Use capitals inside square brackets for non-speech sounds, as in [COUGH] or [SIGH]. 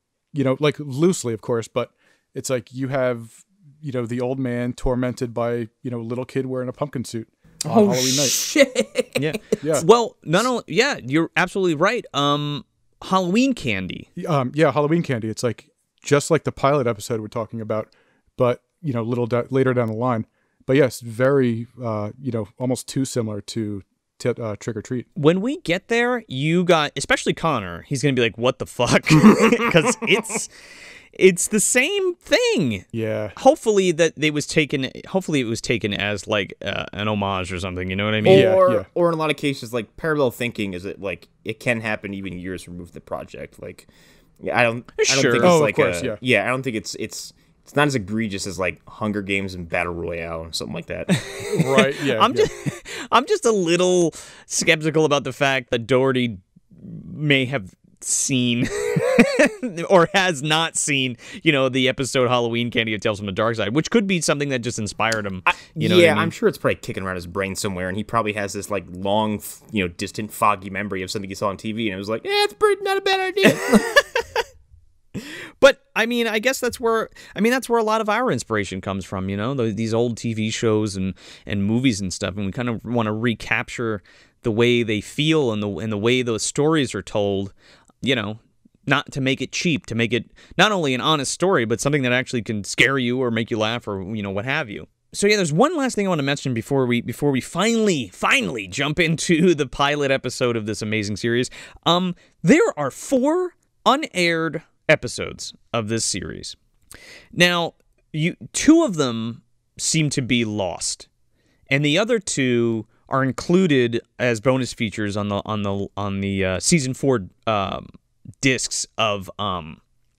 You know, like loosely, of course, but it's like you have, you know, the old man tormented by you know, a little kid wearing a pumpkin suit on Halloween night. shit. yeah, Yeah. [LAUGHS] Well, not only yeah, you're absolutely right. Um, Halloween candy. Um, yeah, Halloween candy. It's like just like the pilot episode we're talking about, but you know, little da- later down the line. But yes, very, uh, you know, almost too similar to t- uh, Trick or Treat. When we get there, you got especially Connor. He's gonna be like, "What the fuck?" [LAUGHS] [LAUGHS] Because it's it's the same thing. Yeah, Hopefully that they was taken. Hopefully it was taken as like uh, an homage or something. You know what I mean? Yeah, or yeah. or in a lot of cases like parallel thinking is it like it can happen even years removed the project like yeah, I don't I don't Sure. think it's Oh, of like course, a, yeah. I don't think it's it's it's not as egregious as like Hunger Games and Battle Royale or something like that. [LAUGHS] right. Yeah, I'm yeah. just [LAUGHS] I'm just a little skeptical about the fact that Dougherty may have seen [LAUGHS] [LAUGHS] or has not seen, you know, the episode Halloween Candy of Tales from the Dark Side, which could be something that just inspired him. You know yeah, what I mean? am sure it's probably kicking around his brain somewhere, and he probably has this like long, you know, distant, foggy memory of something he saw on TV, and it was like, yeah, it's pretty not a bad idea. [LAUGHS] [LAUGHS] But I mean, I guess that's where I mean that's where a lot of our inspiration comes from. You know, these old TV shows and and movies and stuff, and we kind of want to recapture the way they feel and the and the way those stories are told. You know, not to make it cheap, to make it not only an honest story, but something that actually can scare you or make you laugh or you know what have you. So yeah, there's one last thing I want to mention before we before we finally finally jump [LAUGHS] into the pilot episode of this amazing series. Um, there are four unaired episodes of this series. Now, you two of them seem to be lost, and the other two are included as bonus features on the on the on the uh, season four um, discs of um,